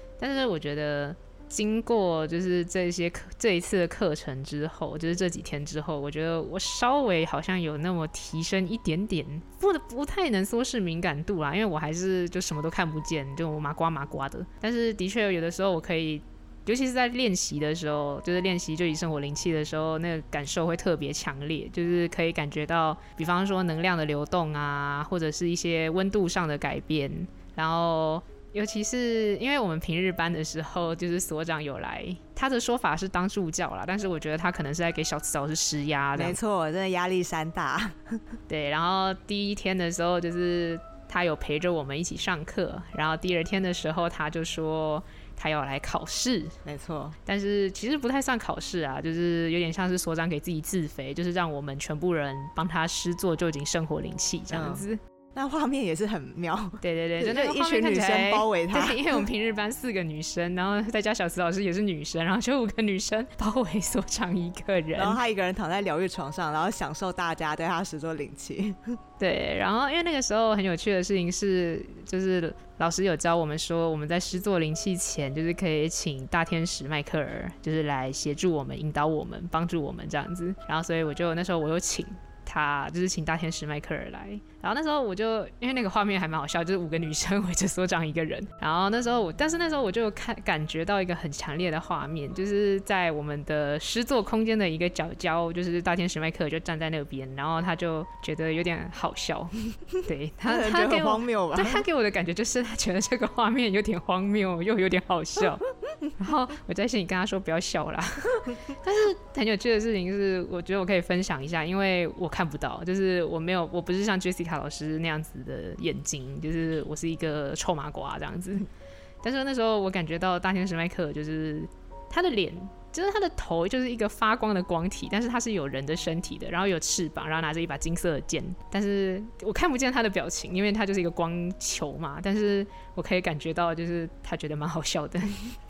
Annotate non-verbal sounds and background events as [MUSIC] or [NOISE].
但是我觉得。经过就是这些课这一次的课程之后，就是这几天之后，我觉得我稍微好像有那么提升一点点，不不太能说是敏感度啦，因为我还是就什么都看不见，就麻瓜麻瓜的。但是的确有的时候我可以，尤其是在练习的时候，就是练习就以生活灵气的时候，那个感受会特别强烈，就是可以感觉到，比方说能量的流动啊，或者是一些温度上的改变，然后。尤其是因为我们平日班的时候，就是所长有来，他的说法是当助教啦，但是我觉得他可能是在给小慈老师施压的。没错，真的压力山大。[LAUGHS] 对，然后第一天的时候，就是他有陪着我们一起上课，然后第二天的时候，他就说他要来考试。没错，但是其实不太算考试啊，就是有点像是所长给自己自肥，就是让我们全部人帮他施作就已经圣火灵气这样子。嗯那画面也是很妙，对对对，就那一群女生包围他，对，因为我们 [LAUGHS] 平日班四个女生，然后再加小慈老师也是女生，然后就五个女生包围所长一个人，然后他一个人躺在疗愈床上，然后享受大家对他施作灵气。[LAUGHS] 对，然后因为那个时候很有趣的事情是，就是老师有教我们说，我们在施作灵气前，就是可以请大天使迈克尔，就是来协助我们、引导我们、帮助我们这样子。然后所以我就那时候我有请。他就是请大天使迈克尔来，然后那时候我就因为那个画面还蛮好笑，就是五个女生围着所长一个人，然后那时候我，但是那时候我就看感觉到一个很强烈的画面，就是在我们的诗作空间的一个角角，就是大天使迈克尔就站在那边，然后他就觉得有点好笑，[LAUGHS] 对他 [LAUGHS] 他给我对他给我的感觉就是他觉得这个画面有点荒谬又有点好笑，[LAUGHS] 然后我在心里跟他说不要笑啦，但是很有趣的事情是，我觉得我可以分享一下，因为我。看看不到，就是我没有，我不是像 Jessica 老师那样子的眼睛，就是我是一个臭麻瓜这样子。但是那时候我感觉到大天使麦克，就是他的脸就是他的头就是一个发光的光体，但是他是有人的身体的，然后有翅膀，然后拿着一把金色的剑，但是我看不见他的表情，因为他就是一个光球嘛。但是我可以感觉到，就是他觉得蛮好笑的，